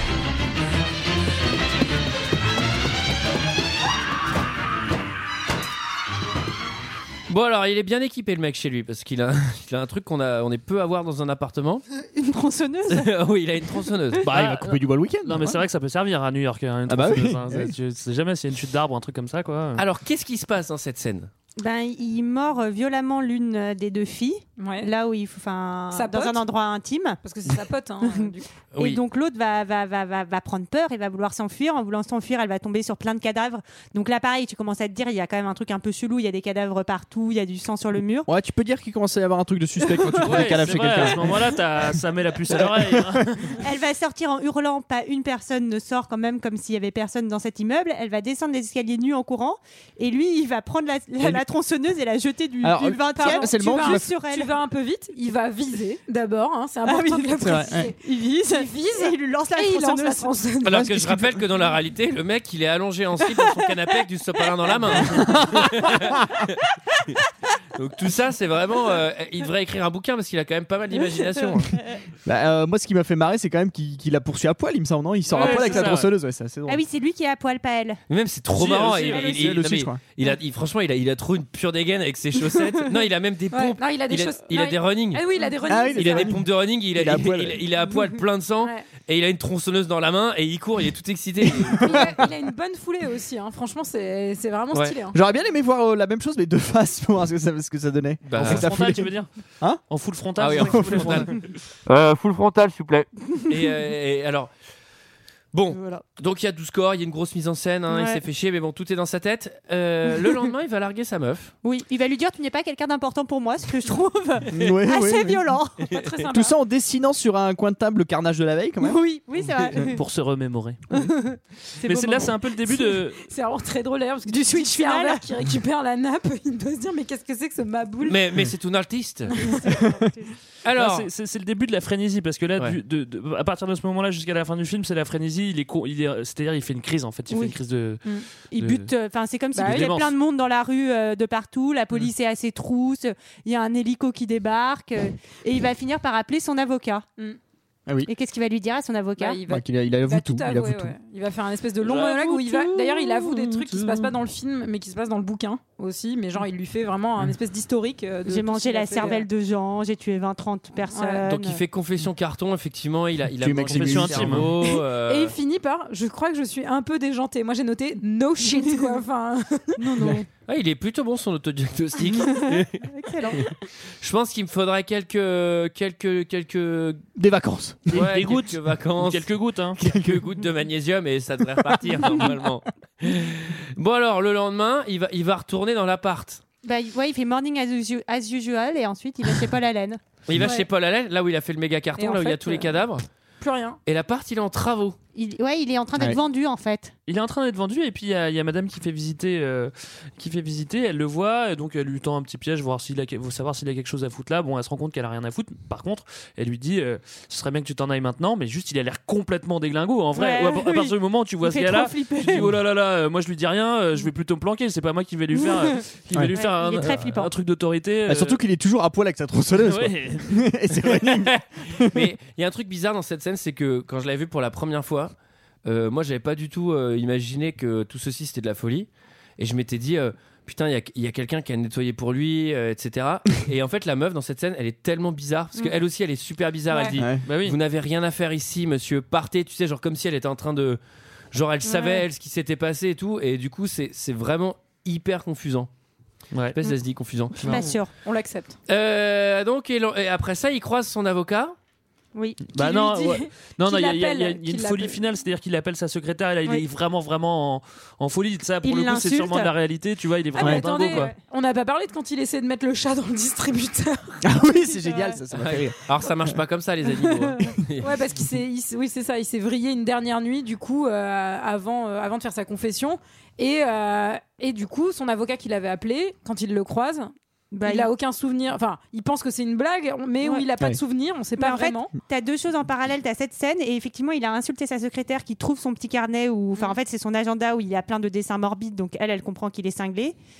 Bon alors, il est bien équipé le mec chez lui parce qu'il a, il a un truc qu'on a, on est peu à voir dans un appartement. Une tronçonneuse oui, il a une tronçonneuse. Bah, il va couper du bois le week-end. Non, mais c'est vrai que ça peut servir à New York. hein, une Ah bah oui. tronçonneuse, hein. Eh oui. Tu sais jamais s'il y a une chute d'arbre ou un truc comme ça, quoi. Ah, Alors, qu'est-ce qui se passe dans cette scène Ben, il mord euh, violemment l'une euh, des deux filles, là où il faut, enfin, Sa dans pote. un endroit intime. Parce que c'est sa pote, hein, du coup. Et donc l'autre va, va, va, va, va prendre peur et va vouloir s'enfuir. En voulant s'enfuir, elle va tomber sur plein de cadavres. Donc là, pareil, tu commences à te dire, il y a quand même un truc un peu chelou. Il y a des cadavres partout, il y a du sang sur le mur. Ouais, tu peux dire qu'il commençait à y avoir un truc de suspect quand tu prends Ouais, des cadavres c'est chez vrai, quelqu'un. à ce moment-là, t'as- ça met la puce à l'oreille. hein. Elle va sortir en hurlant, pas une personne ne sort quand même comme s'il y avait personne dans cet immeuble. Elle va descendre les escaliers nus en courant et lui, il va prendre la, la- Et lui- la tronçonneuse et la jeter du, Alors, du euh, 20e. c'est le tu moment vas où il va- sur elle. Tu vas un peu vite, il va viser d'abord, hein, c'est important Ah oui, de le c'est vrai, préciser. ouais. Il vise, il vise et il lui lance la et il lance la tronçonneuse. tronçonneuse. Alors que je rappelle que dans la réalité, le mec il est allongé en slip dans son canapé avec du sopalin dans la main. Donc tout ça, c'est vraiment. euh, il devrait écrire un bouquin parce qu'il a quand même pas mal d'imagination. hein. Bah, euh, moi, ce qui m'a fait marrer, c'est quand même qu'il qu'il la poursuit à poil, il me semble, non Il sort à Ouais, poil c'est avec sa ça, tronçonneuse, ouais, c'est assez drôle. Ah oui, c'est lui qui est à poil, pas elle. Mais Même c'est trop Si, marrant. elle aussi, il- hein. elle il- aussi, il- elle non, aussi, mais je crois. il a, il- franchement, il a, il a trop une pure dégaine avec ses chaussettes. non, il a même des Ouais. pompes. Non, il a des chaussettes. il a Non, des il- running. Ah oui, il a des running, il, c'est a ça. des pompes de running. Il a, Il est à il- poil, il- il est à poil, plein de sang, Ouais. et il a une tronçonneuse dans la main et il court. Il est tout excité. Il a, il a une bonne foulée aussi, hein. franchement, c'est c'est vraiment Ouais. stylé. hein. J'aurais bien aimé voir euh, la même chose, mais deux faces, pour voir ce que ça, ce que ça donnait. Bah, En en fait, full la frontal, foulée. tu veux dire Hein En full frontal Ah oui, c'est en vrai qu'il faut full les frontal. frontal. full frontal, s'il vous plaît. Et, euh, et alors. Oh. Bon, donc il y a 12 corps, il y a une grosse mise en scène, hein, il Ouais. s'est fait chier, mais bon, tout est dans sa tête. Euh, le lendemain, il va larguer sa meuf. Oui, il va lui dire Tu n'es pas quelqu'un d'important pour moi, ce que je trouve ouais, assez ouais. violent. Ah bah. Tout ça en dessinant sur un coin de table le carnage de la veille, quand même. Oui, oui, c'est Euh, vrai. Pour se remémorer. beau Mais c'est- là, moment. c'est un peu le début de. C'est vraiment très drôle d'ailleurs parce que du switch pervers qui récupère la nappe, il doit se dire mais qu'est-ce que c'est que ce maboule Mais, mais c'est un artiste. Alors- Alors, c'est c'est le début de la frénésie parce que là, du- de- de- à partir de ce moment-là jusqu'à la fin du film, c'est la frénésie. Il est, con- il est, c'est-à-dire, il fait une crise en fait. Il Oui. fait une crise de. Mm. Il de- bute, euh, enfin c'est comme s'il Bah oui. y avait Démence. plein de monde dans la rue euh, de partout, la police est à ses trousses, il y a un hélico qui débarque euh, et il va finir par appeler son avocat. Ah oui. Et qu'est-ce qu'il va lui dire à son avocat Bah, il va- Bah, qu'il a- il avoue tout. tout Il avouer, avoue tout. ouais. Il va faire un espèce de long J'avoue monologue où il va. tout. D'ailleurs, il avoue des trucs qui se passent pas dans le film, mais qui se passent dans le bouquin aussi. Mais genre, il lui fait vraiment un espèce d'historique. euh, de J'ai tout ce mangé qu'il a la fait. cervelle de gens, j'ai tué 20-30 personnes. Donc il fait confession carton, effectivement, il a, il a Tu une m'excuses. confession Intime. intime. euh, Euh. Et il finit par Je crois que je suis un peu déjanté. Moi, j'ai noté No shit, quoi. Enfin, non, non. Ah, il est plutôt bon son autodiagnostic. Excellent. Je pense qu'il me faudrait quelques. quelques. quelques. Des vacances. ouais, des gouttes. Quelques vacances. Quelques gouttes, hein. quelques gouttes de magnésium et ça devrait repartir normalement. Bon alors le lendemain, il va, il va retourner dans l'appart. Bah, il- ouais, il fait morning as, usu- as usual et ensuite il va chez Paul Allen. Il va Ouais. chez Paul Allen, là où il a fait le méga Et carton, en là où il y a fait, tous les euh, cadavres. plus rien. Et l'appart, il est en travaux. Il, ouais, il est en train d'être Ouais. vendu en fait. Il est en train d'être vendu et puis il y, a- il y a Madame qui fait visiter, euh, qui fait visiter. Elle le voit et donc elle lui tend un petit piège, voir s'il a, que- savoir s'il a quelque chose à foutre là. Bon, elle se rend compte qu'elle a rien à foutre. Par contre, elle lui dit, euh, ce serait bien que tu t'en ailles maintenant, mais juste il a l'air complètement déglingo. En vrai, Ouais, à, à partir oui. du moment où tu vois Il ce fait gars-là, trop flipper. tu dis oh là là là, euh, moi je lui dis rien, euh, je vais plutôt me planquer. C'est pas moi qui vais lui faire, euh, qui Ouais. vais lui faire Ouais, il est très un, flippant. un truc d'autorité. Bah, surtout qu'il est toujours à poil avec sa tronçonneuse. quoi. Euh. Ouais. Et c'est running. Mais il y a un truc bizarre dans cette scène, c'est que quand je l'avais vu pour la première fois, euh, moi j'avais pas du tout euh, imaginé que tout ceci c'était de la folie. Et je m'étais dit, euh, putain, il y a, il y a quelqu'un qui a nettoyé pour lui, euh, etc. Et en fait, la meuf dans cette scène, elle est tellement bizarre, parce Mm. qu'elle aussi, elle est super bizarre. Ouais. Elle dit, Ouais. Bah oui. vous n'avez rien à faire ici, monsieur, partez, tu sais, genre comme si elle était en train de. Genre, elle savait, Ouais. elle, ce qui s'était passé et tout. Et du coup, c'est c'est vraiment hyper confusant. Ouais. Je sais pas si ça se dit confusant. Je suis pas sûr. On l'accepte. Euh, donc, et l'en- et après ça, il croise son avocat. Oui. Bah Qui non, lui dit- ouais. Ah, non, non, qui il y a, il y a- il y a- l'appelle, il y qui a une folie l'appelle. finale, c'est-à-dire qu'il appelle sa secrétaire, et là, il Oui. est vraiment vraiment en, en folie. Ça, pour Il le coup, c'est l'insulte. sûrement de la réalité, tu vois, il est Ah, vraiment mais dingo, attendez, quoi. euh, on n'a pas parlé de quand il essaie de mettre le chat dans le distributeur. Ah oui, c'est génial, ça, ça m'a fait rire. Ah Alors, ça marche pas comme ça, les animaux. hein. Ouais, parce qu'il s'est, il s'est- oui, c'est ça, il s'est vrillé une dernière nuit, du coup, euh, avant, euh, avant de faire sa confession. Et, euh, et du coup, son avocat qui l'avait appelé, quand il le croise, il a aucun souvenir. Enfin, il pense que c'est une blague, mais où Ouais. il a pas Ouais. de souvenir, on sait Mais pas en fait, vraiment. T'as deux choses en parallèle. T'as cette scène et effectivement, il a insulté sa secrétaire qui trouve son petit carnet ou Mm. enfin en fait c'est son agenda où il y a plein de dessins morbides. Donc elle, elle comprend qu'il est cinglé.